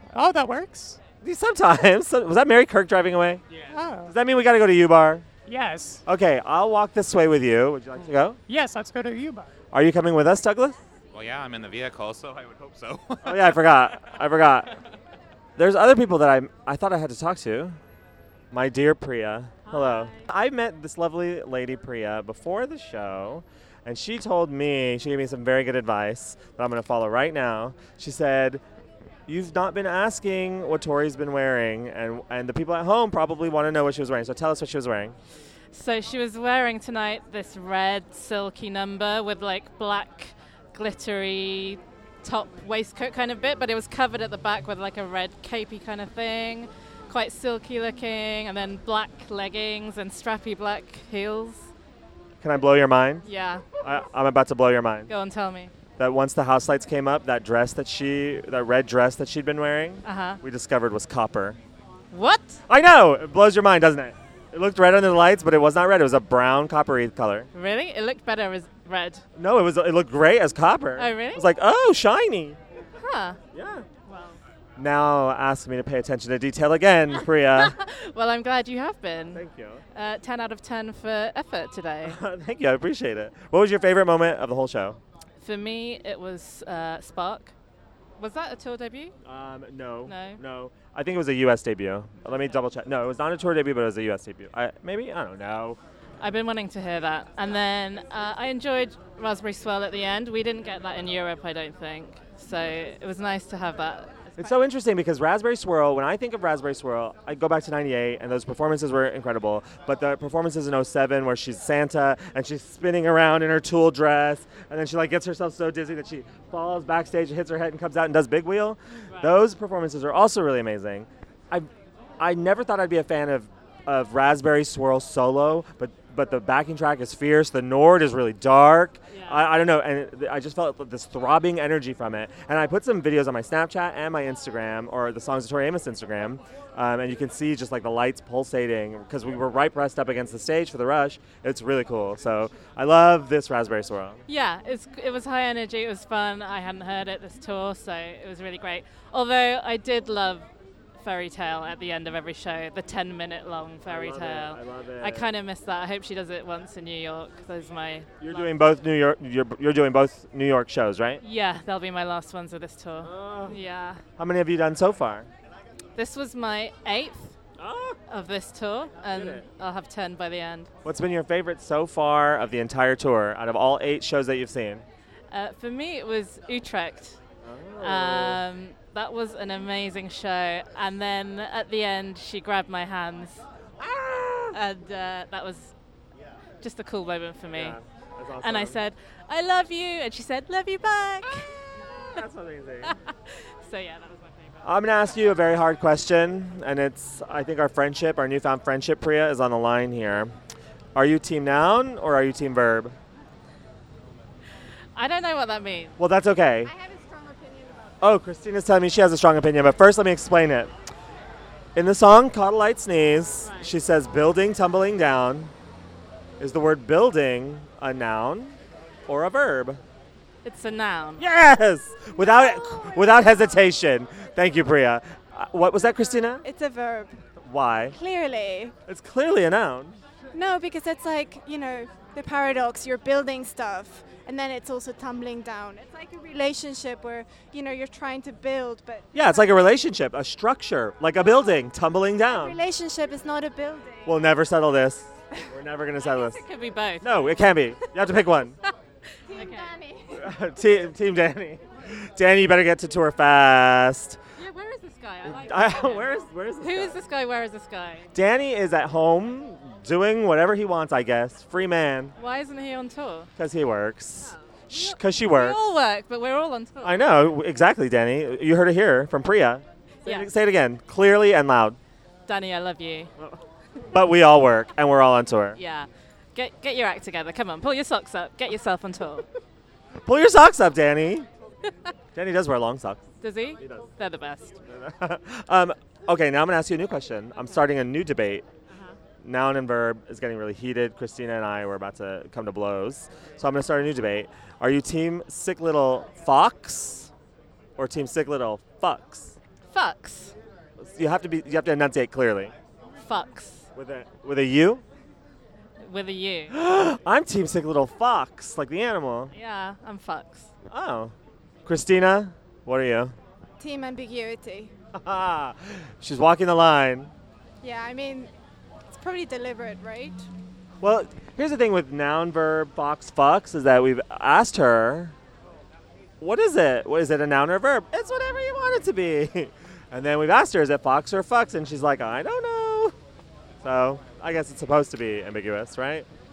Oh, that works? Sometimes. So- Was that Mary Kirk driving away? Oh. Does that mean we got to go to U Bar? Yes. Okay, I'll walk this way with you. Would you like to go? Yes, let's go to Yuba. Are you coming with us, Douglas? Well, yeah, I'm in the vehicle, so I would hope so. Oh, yeah, I forgot. I forgot. There's other people that I I thought I had to talk to. My dear Priya. Hello. I met this lovely lady Priya before the show, and she told me, she gave me some very good advice that I'm going to follow right now. She said, "You've not been asking what Tori's been wearing, and and the people at home probably want to know what she was wearing. So tell us what she was wearing." So she was wearing tonight this red silky number with like black glittery top waistcoat kind of bit, but it was covered at the back with like a red capey kind of thing, quite silky looking, and then black leggings and strappy black heels. Can I blow your mind? Yeah, I, I'm about to blow your mind. go and tell me. That once the house lights came up, that dress that she, that red dress that she'd been wearing, Uh huh. we discovered was copper. What? I know. It blows your mind, doesn't it? It looked red under the lights, but it was not red. It was a brown coppery color. Really? It looked better as red. No, it was. It looked gray as copper. Oh, really? It was like, oh, shiny. Huh. Yeah. Now ask me to pay attention to detail again, Priya. Well, I'm glad you have been. Thank you. Uh, 10 out of 10 for effort today. Thank you. I appreciate it. What was your favorite moment of the whole show? For me, it was uh, Spark. Was that a tour debut? Um, no. No. No. I think it was a U.S. debut. Let me double check. No, it was not a tour debut, but it was a U.S. debut. I, maybe I don't know. I've been wanting to hear that. And then uh, I enjoyed Raspberry Swirl at the end. We didn't get that in Europe, I don't think. So it was nice to have that. It's so interesting because Raspberry Swirl, when I think of Raspberry Swirl, I go back to 98 and those performances were incredible. But the performances in 07 where she's Santa and she's spinning around in her tulle dress and then she like gets herself so dizzy that she falls backstage and hits her head and comes out and does Big Wheel. Those performances are also really amazing. I I never thought I'd be a fan of of Raspberry Swirl solo, but but the backing track is fierce. The Nord is really dark. I, I don't know, and it- I just felt this throbbing energy from it. And I put some videos on my Snapchat and my Instagram, or the songs of Tori Amos Instagram, um, and you can see just like the lights pulsating because we were right pressed up against the stage for the rush. It's really cool. So I love this Raspberry Swirl. Yeah, it's, it was high energy. It was fun. I hadn't heard it this tour, so it was really great. Although I did love Fairy Tale at the end of every show, the 10 minute long Fairy love it, Tale. I love it. kind of miss that. I hope she does it once in New York. Those my. You're doing both New York. You're, you're doing both New York shows, right? Yeah, they'll be my last ones of this tour. Ah. Yeah. How many have you done so far? This was my eighth Ah. of this tour, and I'll have 10 by the end. What's been your favorite so far of the entire tour, out of all eight shows that you've seen? Uh, for me, it was Utrecht. Oh. Um, that was an amazing show. And then at the end, she grabbed my hands. Ah. And uh, that was just a cool moment for me. And awesome. I Ah, said, I love you. And she said, Love you back. That's amazing. so, yeah, that was my favorite. I'm gonna ask you a very hard question, and it's I think our friendship, our newfound friendship, Priya, is on the line here. Are you team noun or are you team verb? I don't know what that means. Well, that's okay. I have a strong opinion about. Oh, Christina's telling me she has a strong opinion, but first let me explain it. In the song "Caudalite Sneeze," she says "building tumbling down." Is the word "building" a noun or a verb? It's a noun. Yes, without without hesitation. Thank you, Priya. Uh, What was that, Christina? It's a verb, Why? clearly. It's clearly a noun. No, because it's like, you know, the paradox, you're building stuff and then it's also tumbling down. It's like a relationship where, you know, you're trying to build, but Yeah, it's like a relationship, a structure, like a building tumbling down. relationship is not a building. We'll never settle this. We're never gonna settle this. It could be both. No, it can't be. You have to pick one. Okay. team, team Danny. Danny, you better get to tour fast. Yeah, where is this guy? I like I- him. where is- where is this Who guy? is this guy? Where is this guy? Danny is at home doing whatever he wants, I guess. Free man, Why isn't he on tour? because he Oh. works. Because she We works. all work, but we're all on tour. Uh, I know, exactly, Danny. You heard it here from Priya. Say, Yeah. it, say it again, clearly and loud. Danny, I love you. But we all work, and we're all on tour. Yeah. Get, get your act together. Come on, pull your socks up. Get yourself on tour. Pull your socks up, Danny. Danny does wear long socks. Does he? They're the best. um, okay, now I'm going to ask you a new question. I'm starting a new debate. Noun and verb is getting really heated. Christina and I were about to come to blows. So I'm going to start a new debate. Are you team sick little fox or team sick little fucks? Fucks. You have to be you have to enunciate clearly. Fucks. With a with a U? With a U. I'm team sick little fox, like the animal. yeah, I'm fucks. Oh. Christina, what are you? Team ambiguity. She's walking the line. Yeah, I mean, it's probably deliberate, right? Well, here's the thing with noun, verb, fox, fucks is that we've asked her, what is it? What is it a noun or a verb? It's whatever you want it to be. And then we've asked her, is it fox or fucks? And she's like, I don't know. So I guess it's supposed to be ambiguous, right?